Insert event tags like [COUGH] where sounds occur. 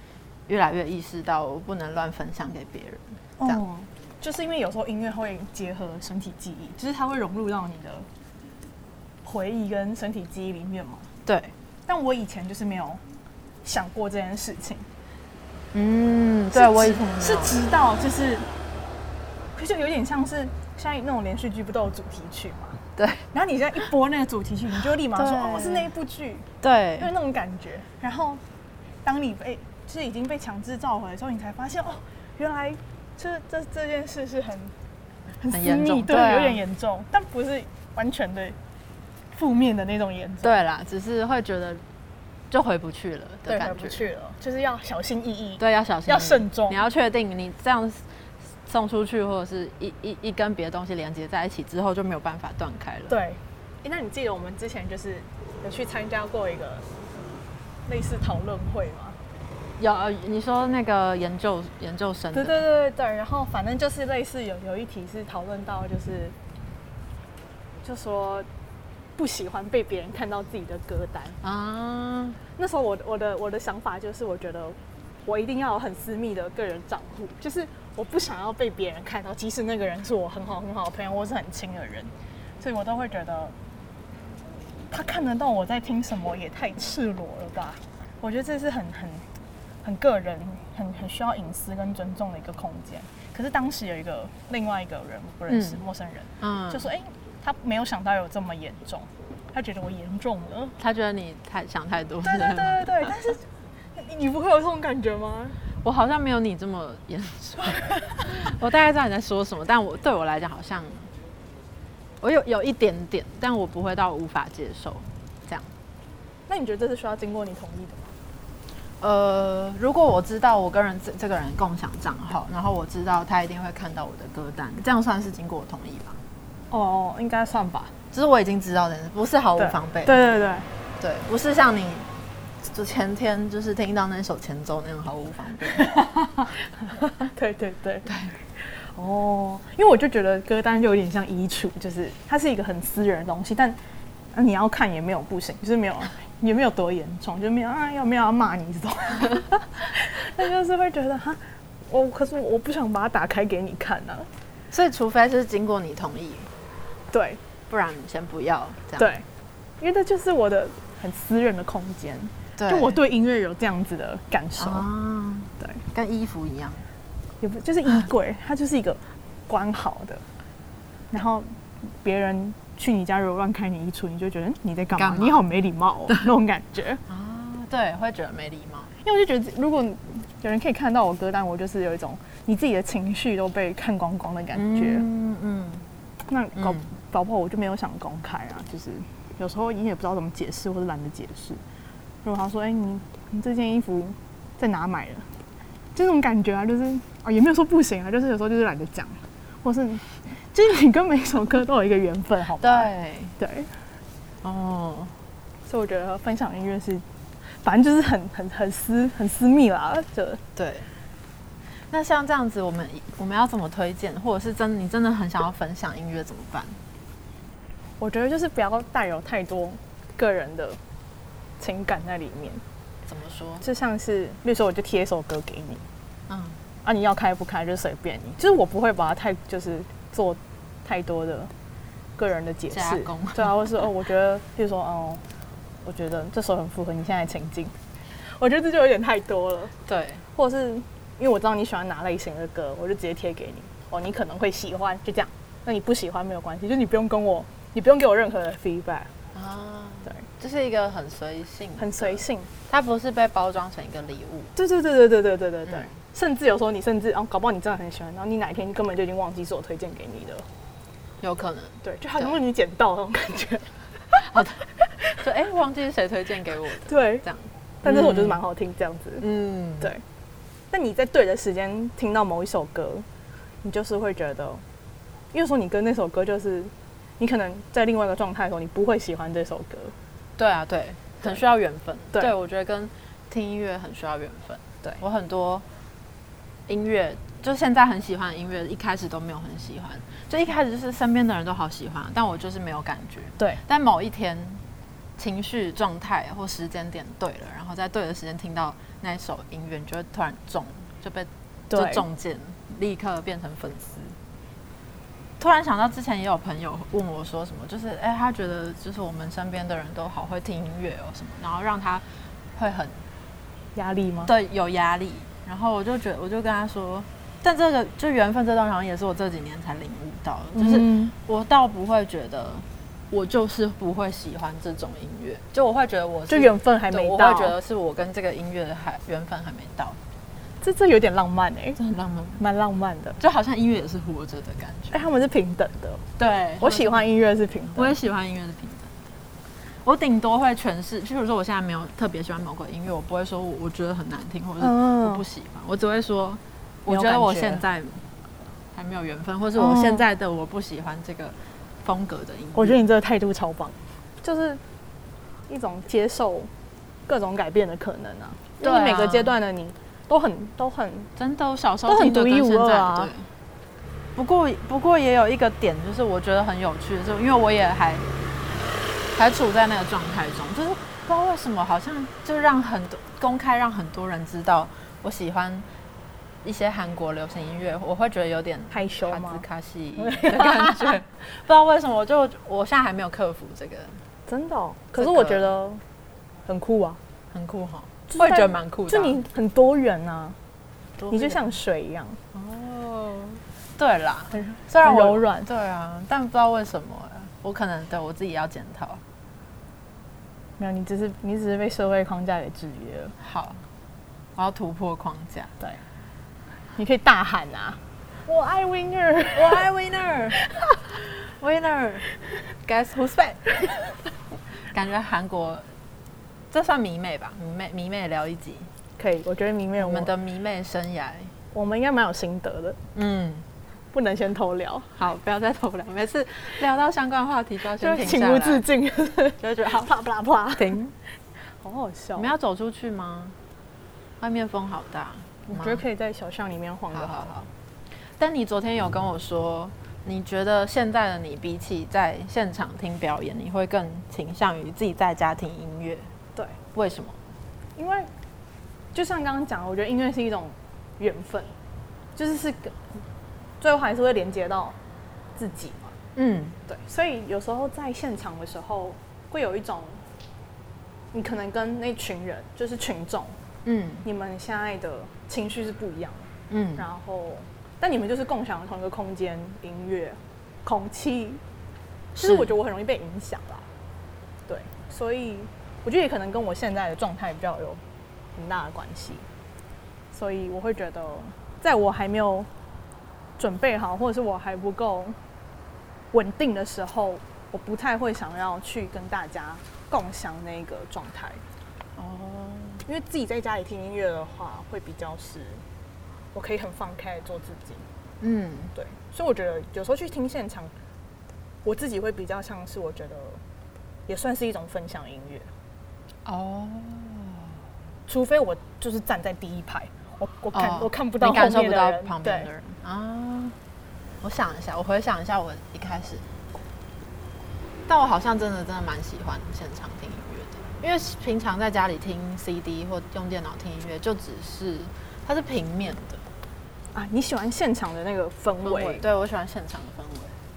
越来越意识到我不能乱分享给别人。这样哦，就是因为有时候音乐会结合身体记忆，就是它会融入到你的回忆跟身体记忆里面嘛。对，但我以前就是没有想过这件事情，嗯，对是我直以前没有是直到就是，就有点像是像那种连续剧不都有主题曲嘛？对然后你现在一播那个主题曲，你就立马说对哦是那一部剧，对就是那种感觉。然后当你被就是已经被强制召回的时候，你才发现哦，原来这这这件事是很很很私严密重对，对啊有点严重，但不是完全的负面的那种严重，对啦，只是会觉得就回不去了的对，感回觉。不去了，就是要小心翼翼。对，要小心，要慎重你要确定你这样送出去，或者是一一一跟别的东西连接在一起之后，就没有办法断开了。对，诶那你记得我们之前就是有去参加过一个类似讨论会吗？有呃你说那个研究研究生的，对对对对对，然后反正就是类似有有一题是讨论到就是，就说不喜欢被别人看到自己的歌单。啊，那时候我的我的我的想法就是，我觉得我一定要有很私密的个人账户，就是我不想要被别人看到，即使那个人是我很好很好的朋友，或是很亲的人，所以我都会觉得他看得到我在听什么，也太赤裸了吧？我觉得这是很很很个人、很很需要隐私跟尊重的一个空间。可是当时有一个另外一个人不认识、嗯陌生人，嗯，就说：“哎、他没有想到有这么严重，他觉得我严重了。”他觉得你太想太多，对对对对 [LAUGHS] 对，但是你你不会有这种感觉吗？我好像没有你这么严肃， [LAUGHS] 我大概知道你在说什么，但我对我来讲好像我有有一点点，但我不会到无法接受这样。那你觉得这是需要经过你同意的吗？呃，如果我知道我跟人这这个人共享账号，然后我知道他一定会看到我的歌单，这样算是经过我同意吧？哦，应该算吧。就是我已经知道的，不是毫无对哦防备，对对 [LAUGHS] 对，对不是像你就前天就是听到那首前奏那样毫无防备。对对对对。哦，因为我就觉得歌单就有点像衣橱，就是它是一个很私人的东西，但啊你要看也没有不行，就是没有也没有多严重，就没有啊要没有要骂你这种， [LAUGHS] 但就是会觉得哈，我可是我不想把它打开给你看啊。所以，除非是经过你同意，对不然先不要这样。对，因为这就是我的很私人的空间，对，就我对音乐有这样子的感受，啊，对，跟衣服一样，也不就是衣啊柜，它就是一个关好的，然后别人去你家如果乱开你衣橱，你就觉得嗯你在干嘛？干嘛你好没礼貌哦，那种感 [LAUGHS] 觉。啊，对，会觉得没礼貌。因为我就觉得，如果有人可以看到我歌单，我就是有一种你自己的情绪都被看光光的感觉。嗯嗯，那搞嗯搞不好我就没有想公开啊，就是有时候你也不知道怎么解释，或者懒得解释。如果他说：“哎、你你这件衣服在哪买的？”这种感觉啊，就是哦，也没有说不行啊，就是有时候就是懒得讲，或是就是你跟每首歌都有一个缘分，好吗？对，对，哦，所以我觉得分享音乐是，反正就是很很很私很私密啦，就对。那像这样子，我们我们要怎么推荐，或者是真你真的很想要分享音乐怎么办？我觉得就是不要带有太多个人的情感在里面，怎么说？就像是，例如说我就贴一首歌给你，嗯，啊，你要开不开就随便你，就是我不会把它太就是做太多的个人的解加释工，对啊，或是哦，我觉得，比如说哦，我觉得这首很符合你现在的情境，我觉得这就有点太多了，对，或者是因为我知道你喜欢哪类型的歌，我就直接贴给你，哦，你可能会喜欢，就这样，那你不喜欢没有关系，就你不用跟我，你不用给我任何的 feedback，啊，对，这是一个很随性，很随性。它不是被包装成一个礼物。对对对对对对对对对，嗯甚至有时候你甚至哦，搞不好你真的很喜欢，然后你哪一天根本就已经忘记是我推荐给你的了，有可能，对，就好像你捡到那种感觉，就哎、忘记是谁推荐给我的，对这，样。但这首就是蛮好听这样子，嗯，对。那你在对的时间听到某一首歌，你就是会觉得，因为说你跟那首歌就是，你可能在另外一个状态的时候，你不会喜欢这首歌，对啊，对，对很需要缘分。对我觉得跟听音乐很需要缘分。对我很多音乐，就现在很喜欢的音乐，一开始都没有很喜欢，就一开始就是身边的人都好喜欢，但我就是没有感觉。对但某一天，情绪状态或时间点对了，然后在对的时间听到那一首音乐，你就会突然中，就被就对中箭，立刻变成粉丝。突然想到之前也有朋友问我说什么，就是哎、他觉得就是我们身边的人都好会听音乐哦什么，然后让他会很压力吗？对有压力，然后我就觉得我就跟他说，但这个就缘分这东西好像也是我这几年才领悟到的，就是嗯我倒不会觉得我就是不会喜欢这种音乐，就我会觉得我是就缘分还对没我到，会觉得是我跟这个音乐还缘分还没到，这这有点浪漫哎、这很浪漫，蛮浪漫的。就好像音乐也是活着的感哎、觉。他们是平等的，对，我喜欢音乐是平等的，我也喜欢音乐是平等的。我顶多会诠释，就比如说我现在没有特别喜欢某个音乐，我不会说我我觉得很难听，或者是嗯我不喜欢，我只会说没我有觉得我感觉现在还没有缘分，或是我嗯现在的我不喜欢这个风格的音乐。我觉得你这个态度超棒，就是一种接受各种改变的可能啊。对啊就是每个阶段的你都很都很真的，我小时候都很听的独一跟现无二在的啊对，不过不过也有一个点，就是我觉得很有趣的是，因为我也还还处在那个状态中，就是不知道为什么，好像就让很多公开让很多人知道我喜欢一些韩国流行音乐，我会觉得有 [LAUGHS] 点害羞哈兹吗？卡西 [LAUGHS] 的感觉，不知道为什么，我就我现在还没有克服这个，真的哦、这可个是我觉得很酷啊，很酷哈，是我也觉得在蛮酷的啊，就你很多元啊，多你就变像水一样，哦，对啦，很虽然很我柔软对啊，但不知道为什么欸，我可能对我自己要检讨。没有你只是你只是被社会框架给制约了。好，我要突破框 [LAUGHS] 架。对，你可以大喊啊，我爱 Winner，我爱 winner，winner，guess who's back？感觉韩国这算迷妹吧？迷妹迷妹聊一集，可以，我觉得迷妹我我们们的迷妹生涯，我们应该蛮有心得的，嗯，不能先偷聊，好，不要再偷懒，每次聊到相关话题就要就先是停情下不来，自禁， [LAUGHS] 就会觉得好啪啪啪，停。 [LAUGHS] 好好笑我们。要走出去吗？哦外面风好大，我我觉得可以在小巷里面晃就好好好了。好。但你昨天有跟我说，你觉得现在的你比起在现场听表演，你会更倾向于自己在家听音乐，对，为什么？因为就像刚刚讲的，我觉得音乐是一种缘分，就是是个最后还是会连接到自己嘛。嗯，对，所以有时候在现场的时候，会有一种你可能跟那群人，就是群众，嗯你们现在的情绪是不一样的。嗯然后，但你们就是共享同一个空间、音乐、空气，就是是我觉得我很容易被影响啦。对，所以我觉得也可能跟我现在的状态比较有很大的关系。所以我会觉得，在我还没有准备好，或者是我还不够稳定的时候，我不太会想要去跟大家共享那个状态。哦，因为自己在家里听音乐的话，会比较是我可以很放开做自己。嗯对，所以我觉得有时候去听现场，我自己会比较像是我觉得也算是一种分享音乐，哦，除非我就是站在第一排，我我看、哦我看不到你感后受不面的到人旁对边的人啊。我想一下，我回想一下我一开始，但我好像真的真的蛮喜欢现场听音乐的，因为平常在家里听 CD 或用电脑听音乐，就只是它是平面的啊，你喜欢现场的那个氛氛围，围，对我喜欢现场的氛围，